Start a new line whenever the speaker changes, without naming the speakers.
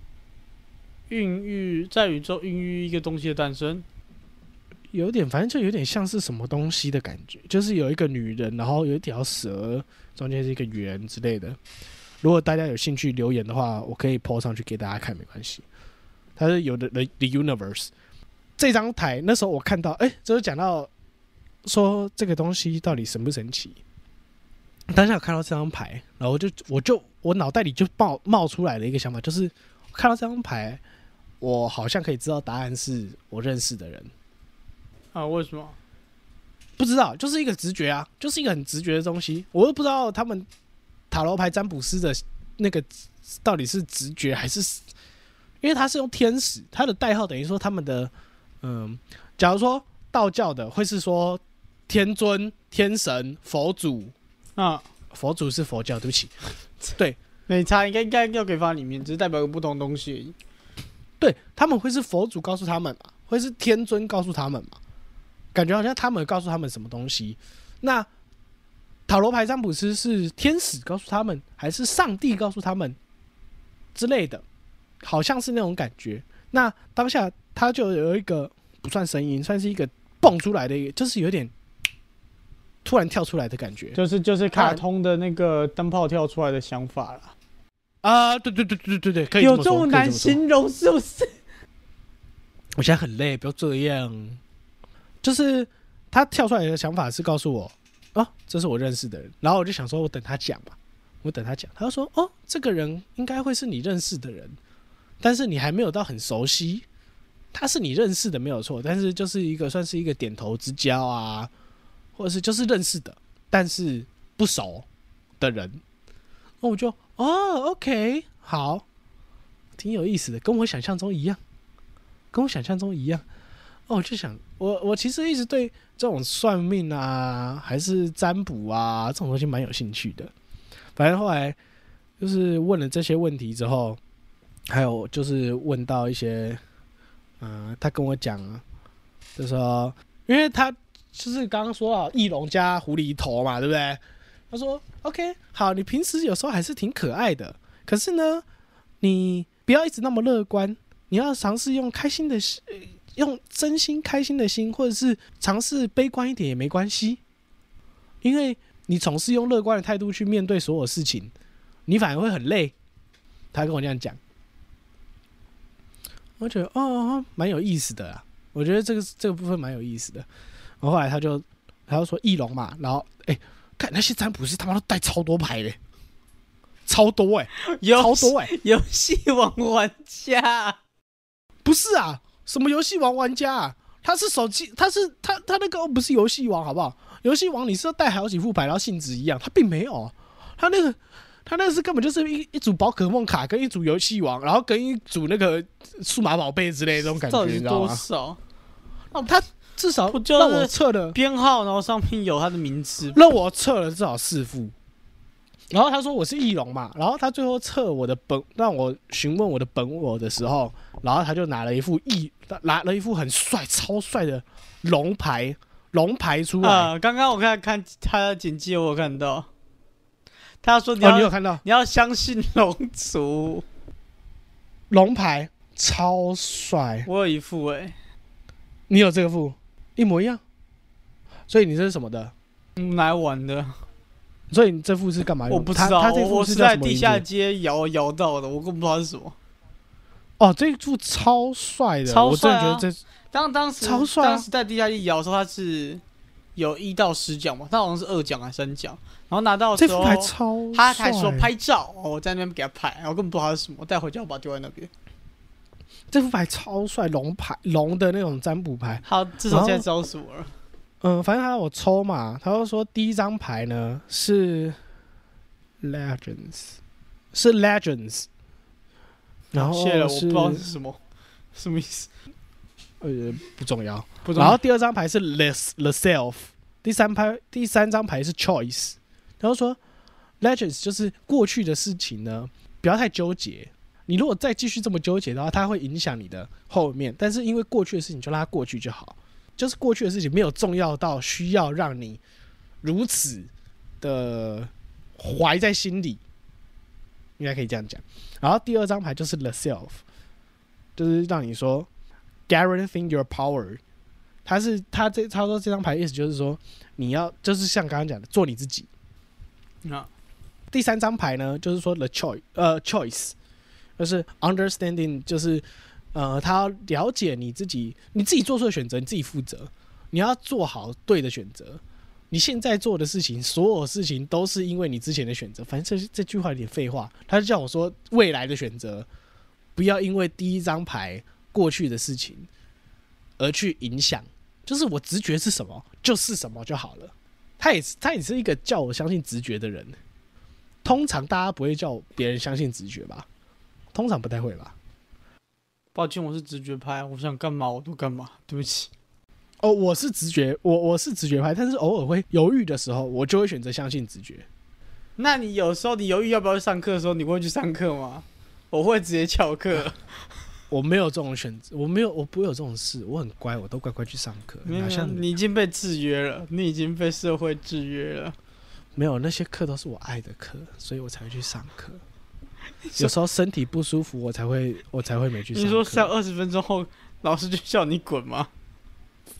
孕育在宇宙孕育一个东西的诞生，
有点，反正就有点像是什么东西的感觉，就是有一个女人，然后有一条蛇，中间是一个圆之类的。如果大家有兴趣留言的话，我可以 po 上去给大家看，没关系。它是有的 the the universe 这张台，那时候我看到，哎、就是讲到说这个东西到底神不神奇。当下我看到这张牌，然后我就我就我脑袋里就冒冒出来的一个想法，就是我看到这张牌，我好像可以知道答案是我认识的人。
啊，为什么？
不知道，就是一个直觉啊，就是一个很直觉的东西。我又不知道他们塔罗牌占卜师的那个到底是直觉还是，因为他是用天使，他的代号等于说他们的，嗯，假如说道教的会是说天尊、天神、佛祖，
啊，
佛祖是佛教，对不起，
没差，应该应该要给放里面，只是代表个不同东西而已。
对他们会是佛祖告诉他们嘛，会是天尊告诉他们嘛，感觉好像他们告诉他们什么东西。那塔罗牌占卜师是天使告诉他们，还是上帝告诉他们？之类的，好像是那种感觉。那当下他就有一个不算声音，算是一个蹦出来的一个，就是有点突然跳出来的感觉。
就是就是
当
卡
然
通的那个灯泡跳出来的想法啦。
啊，对对对对对对，可以这
有
么
这
说
么难。
可以这么说
形容是不是？
我现在很累，不要这样。就是他跳出来的想法是告诉我，啊，这是我认识的人。然后我就想说，我等他讲吧，我等他讲。他就说，哦，这个人应该会是你认识的人，但是你还没有到很熟悉。他是你认识的没有错，但是就是一个算是一个点头之交啊，或者是就是认识的，但是不熟的人。那我就哦，OK，好，挺有意思的，跟我想象中一样。跟我想象中一样。哦，我就想，我我其实一直对这种算命啊，还是占卜啊这种东西蛮有兴趣的。反正后来就是问了这些问题之后，还有就是问到一些，嗯、他跟我讲，就说，因为他就是刚刚说啊，翼龙加狐狸头嘛，对不对？他说，OK，好，你平时有时候还是挺可爱的，可是呢，你不要一直那么乐观，你要尝试用开心的心，呃用真心开心的心，或者是尝试悲观一点也没关系，因为你总是用乐观的态度去面对所有事情，你反而会很累。他跟我这样讲，我觉得哦哦，蛮有意思的啦。我觉得这个这个部分蛮有意思的。然后后来他就他就说翼龙嘛，然后哎，看那些占卜师他妈都带超多牌的，超多哎、超
游戏
多哎、
游戏王玩家，
不是啊，什么游戏王玩家啊？他是手机，他是他他那个哦不是游戏王，好不好？游戏王你是要带好几副牌，然后性质一样，他并没有啊，他那个他那个是根本就是一一组宝可梦卡跟一组游戏王，然后跟一组那个数码宝贝之类的这种感觉，
到
你
底
知
是
道
多
吗？
少
他至少
不就是
让我测了，
编号？然后上面有他的名字，
让我测了至少四副。然后他说我是翼龙嘛，然后他最后测我的本，让我询问我的本我的时候，然后他就拿了一副翼，拿了一副很帅、超帅的龙牌，龙牌出来。哦
啊，刚刚我看看他的简介，我有看到，他说你
哦，
要、
你有看到
你要相信龙族，
龙牌超帅，
我有一副哎、
你有这个副一模一样，所以你这是什么的？
嗯来玩的，
所以你这副是干嘛用？
我不知道，
哎他他这
我
副
我
是
是
叫
在
什么
地
名字
下街摇摇到的，我根本不知道是什么。
哦，这副超帅的，
超
我真
帅
的
啊
觉得这
当当时
超帅啊
当时在地下街摇的时候，他是有一到十奖嘛，他好像是二奖还是三奖，然后拿到的
这
时
副
候
牌超帅，
啊他还说拍照，哦我在那边给他拍，我根本不知道他是什么，我带回家我把它丢在那边。
这副牌超帅，龙牌龙的那种占卜牌。
好，至少现在知道是什么了。
嗯，反正他让我抽嘛，他就说第一张牌呢是 Legends，是 Legends，然后
谢了，我不
是
知道是什么，什么意思？
呃不重要。
不知道
然后第二张牌是 Less the Self，第三牌第三张牌是 Choice。然后说 Legends 就是过去的事情呢，不要太纠结。你如果再继续这么纠结的话，它会影响你的后面。但是因为过去的事情，就让它过去就好。就是过去的事情没有重要到需要让你如此的怀在心里，应该可以这样讲。然后第二张牌就是 The Self，就是让你说 guaranteeing your power。他是他这他说这张牌意思就是说，你要就是像刚刚讲的，做你自己。
啊，
第三张牌呢，就是说 the choice，呃，choice，就是 understanding，就是呃，他要了解你自己，你自己做出的选择，你自己负责，你要做好对的选择。你现在做的事情，所有事情都是因为你之前的选择。反正这这句话有点废话，他就叫我说未来的选择，不要因为第一张牌过去的事情而去影响。就是我直觉是什么，就是什么就好了。他也是他也是一个叫我相信直觉的人。通常大家不会叫别人相信直觉吧？通常不太会吧？
抱歉，我是直觉派，我想干嘛我都干嘛，对不起。
哦，我是直觉，我我是直觉派，但是偶尔会犹豫的时候，我就会选择相信直觉。
那你有时候你犹豫要不要去上课的时候，你会去上课吗？我会直接翘课，
我没有这种选择，我没有，我不会有这种事，我很乖，我都乖乖去上课。
没有
哪，像
你已经被制约了，你已经被社会制约了。
没有那些课都是我爱的课，所以我才会去上课。有时候身体不舒服，我才会我才会没去上
你
课。
说上二十分钟后，老师就叫你滚吗？